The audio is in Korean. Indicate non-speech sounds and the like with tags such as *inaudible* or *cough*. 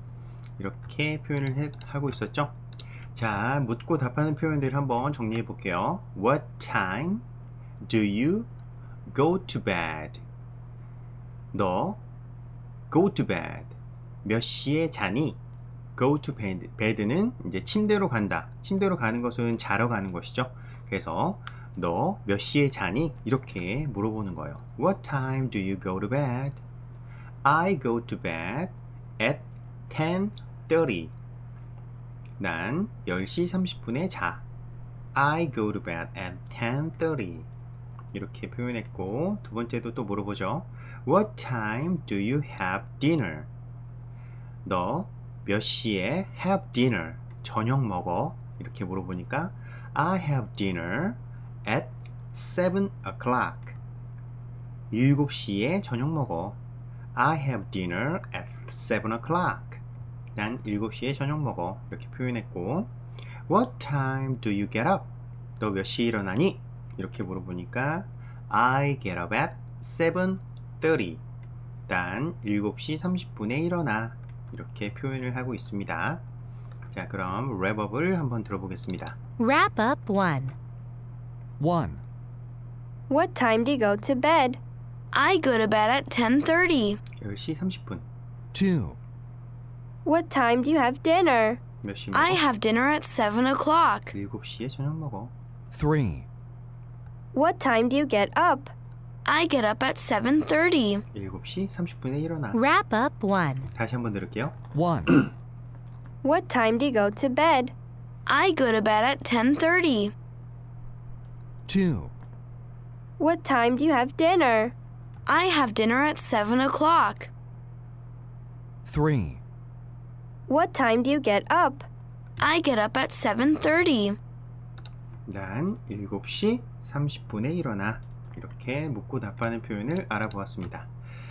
이렇게 표현을 해- 하고 있었죠. 자, 묻고 답하는 표현들 한번 정리해 볼게요. What time do you go to bed? 너 go to bed. 몇 시에 자니? go to bed. bed는 이제 침대로 간다. 침대로 가는 것은 자러 가는 것이죠. 그래서 너 몇 시에 자니? 이렇게 물어보는 거예요. What time do you go to bed? I go to bed at 10:30. 난 10시 30분에 자. I go to bed at 10:30. 이렇게 표현했고 두 번째도 또 물어보죠. What time do you have dinner? 너 몇 시에 have dinner? 저녁 먹어? 이렇게 물어보니까 I have dinner at 7 o'clock. 7시에 저녁 먹어. I have dinner at 7 o'clock. 난 7시에 저녁 먹어. 이렇게 표현했고 What time do you get up? 너 몇 시에 일어나니? 이렇게 물어보니까 I get up at 7.30. 난 7시 30분에 일어나. 이렇게 표현을 하고 있습니다. 자, 그럼 랩업을 한번 들어보겠습니다. Wrap up 1. 1. What time do you go to bed? I go to bed at 10:30. 10시 30분. 2. What time do you have dinner? 몇시 먹어? I have dinner at 7 o'clock. 7시에 저녁 먹어. 3. What time do you get up? I get up at 7:30. 7시 30분에 일어나. Wrap up 1. 다시 한번 들을게요. 1. *clears throat* What time do you go to bed? I go to bed at 10:30. 2. What time do you have dinner? I have dinner at 7 o'clock. 3. What time do you get up? I get up at 7:30. 난 7시 30분에 일어나. 이렇게 묻고 답하는 표현을 알아보았습니다.